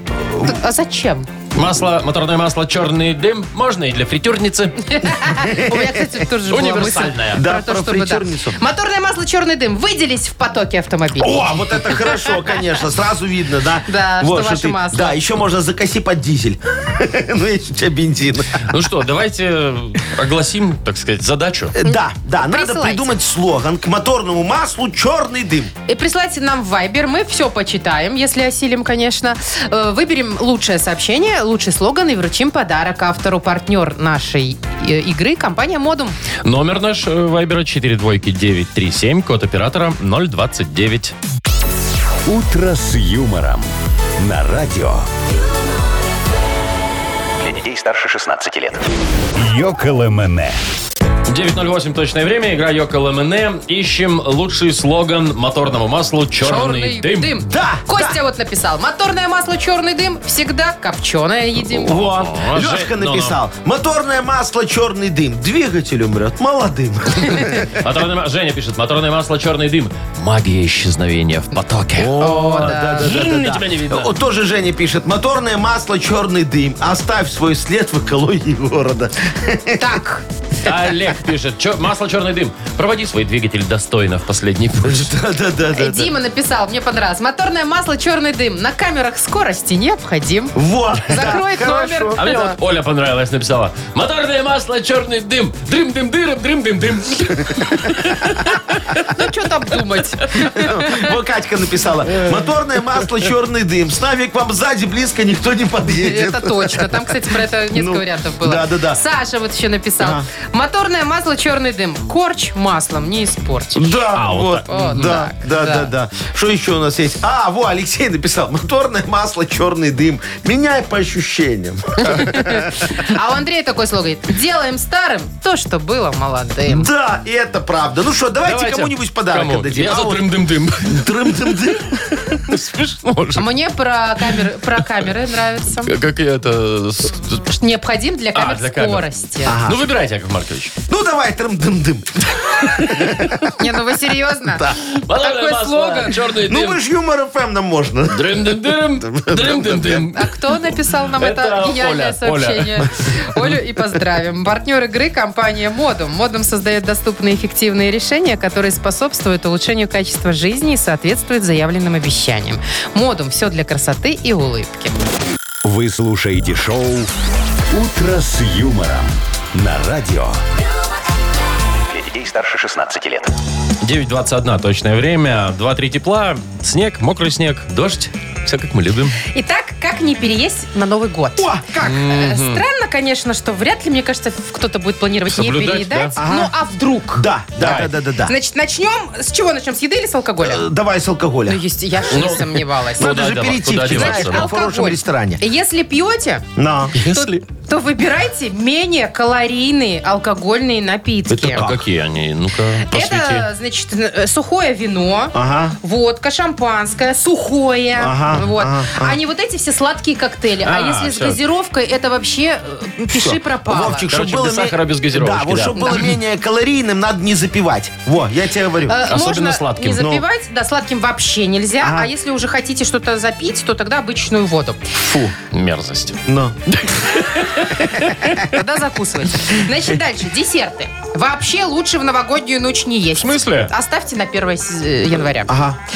А зачем? Масло, моторное масло, черный дым. Можно и для фритюрницы. У меня, кстати, тоже была Универсальная. мысль Да, про чтобы, да. фритюрницу. Моторное масло «Черный дым» выделись в потоке автомобилей. О, вот это хорошо, конечно, сразу видно, да? Да, Вот, что ваше ты- масло. Да, еще можно закоси под дизель. Ну, если у тебя бензин. Ну что, давайте э, огласим, так сказать, задачу. Э, Да, да, надо Присылайте. придумать слоган к моторному маслу «Черный дым». И присылайте нам в Вайбер, мы все почитаем, если осилим, конечно. Э, Выберем лучшее сообщение, лучший слоган и вручим подарок автору. Партнер нашей э, игры – компания «Модум». Номер наш э, вайбера 42937, код оператора 029. «Утро с юмором» на радио Для детей старше 16 лет. «Йоколэ Мэне». 9.08 точное время, игра Йоко Ламене. Ищем лучший слоган моторному маслу «Черный, дым». Да, Костя вот написал. Моторное масло «Черный дым» всегда копченое едим. Во. А, Лешка Жень, ну-ну. написал. Моторное масло «Черный дым». Двигатель умрет молодым. Моторное ма- А Женя пишет, моторное масло «Черный дым». Магия исчезновения в потоке. О, да, да, да, да, да. Тебя не видно. О, Тоже Женя пишет. Моторное масло «Черный дым». Оставь свой след в экологии города. Так, Олег пишет, «Чё- масло «Черный дым». Проводи свой двигатель достойно в последний путь. Да, да, да, да, да. Э, Дима написал, мне понравилось. Моторное масло «Черный дым» на камерах скорости необходим. Вот. Закроет да, номер. хорошо. А мне Да. вот Оля понравилась, написала. Моторное масло, черный дым. Дрым, дым, дырым, дрым, дым, дым. Ну, что там думать? Вот Катька написала. Моторное масло «Черный дым». С нами к вам сзади близко никто не подъедет. Это точно. Там, кстати, про это несколько Ну, вариантов было. да-да-да. Саша вот еще написал. Ага. Моторное масло «Черный дым». Корч маслом не испортишь. Да, А, вот вот, Вот да, так, да, да. да, да. Что еще у нас есть? А, во, Алексей написал, моторное масло, черный дым. Меняй по ощущениям. А у Андрея такой слоган. Делаем старым то, что было молодым. Да, и это правда. Ну что, давайте, кому-нибудь подарок Кому? отдадим. Я А за вот- трым-дым-дым. Трым-дым-дым. Ну, Смешно же. Мне про камеры, про камеры нравится. Как это... с- Что необходим для камер А, для камер. скорости. А. Ну, выбирайте, Яков Маркович. Ну давай, трым-дым-дым. Не, ну вы серьезно? Банальное масло, слоган. Черный Ну мы дым. ж юмор ФМ нам можно. Дрым-дым-дым. Дрым-дым-дым. А кто написал нам это, Это гениальное Оля, сообщение? Олю и поздравим. Партнер игры – компания «Модум». «Модум» создает доступные и эффективные решения, которые способствуют улучшению качества жизни и соответствуют заявленным обещаниям. «Модум» – все для красоты и улыбки. Вы слушаете шоу «Утро с юмором» на радио. Для детей старше 16 лет. 9.21 точное время. 2-3 тепла. Снег, мокрый снег, дождь. Все как мы любим. Итак, как не переесть на Новый год? О, как? Э, Странно, конечно, что вряд ли, мне кажется, ф- кто-то будет планировать не Соблюдать, переедать. да? Ага. Ну, а вдруг? Да, да, да, Давай. да, да, да. Значит, начнем... С чего начнем? С еды или с алкоголя? Э, Давай с Ну, алкоголя. есть, я ж не Ну, сомневалась. ну, Надо Куда же дева- перейти куда деваться, в да. хорошем Алкоголь. ресторане. Если пьете, На. Если... то выбирайте менее калорийные алкогольные напитки. Это а какие они? Ну-ка, Это, просвети. значит, э, сухое вино, Ага. водка, шампанское, сухое. Ага, вот. ага, ага. А не вот эти все сладкие коктейли. А, А, если с всё. газировкой, это вообще э, пиши пропало. Вовчик, Короче, чтобы было без ме- сахара, без газировки, Да, вот да. чтобы было менее калорийным, надо не запивать. Во, я тебе говорю. Э, Особенно можно сладким. не Ну. запивать, да, сладким вообще нельзя. Ага. А если уже хотите что-то запить, то тогда обычную воду. Фу. Мерзость. ну- Но. Тогда закусывайте. Значит, дальше. Десерты. Вообще лучше в новогоднюю ночь не есть. В смысле? А, Оставьте на 1 с- э, января. Ага.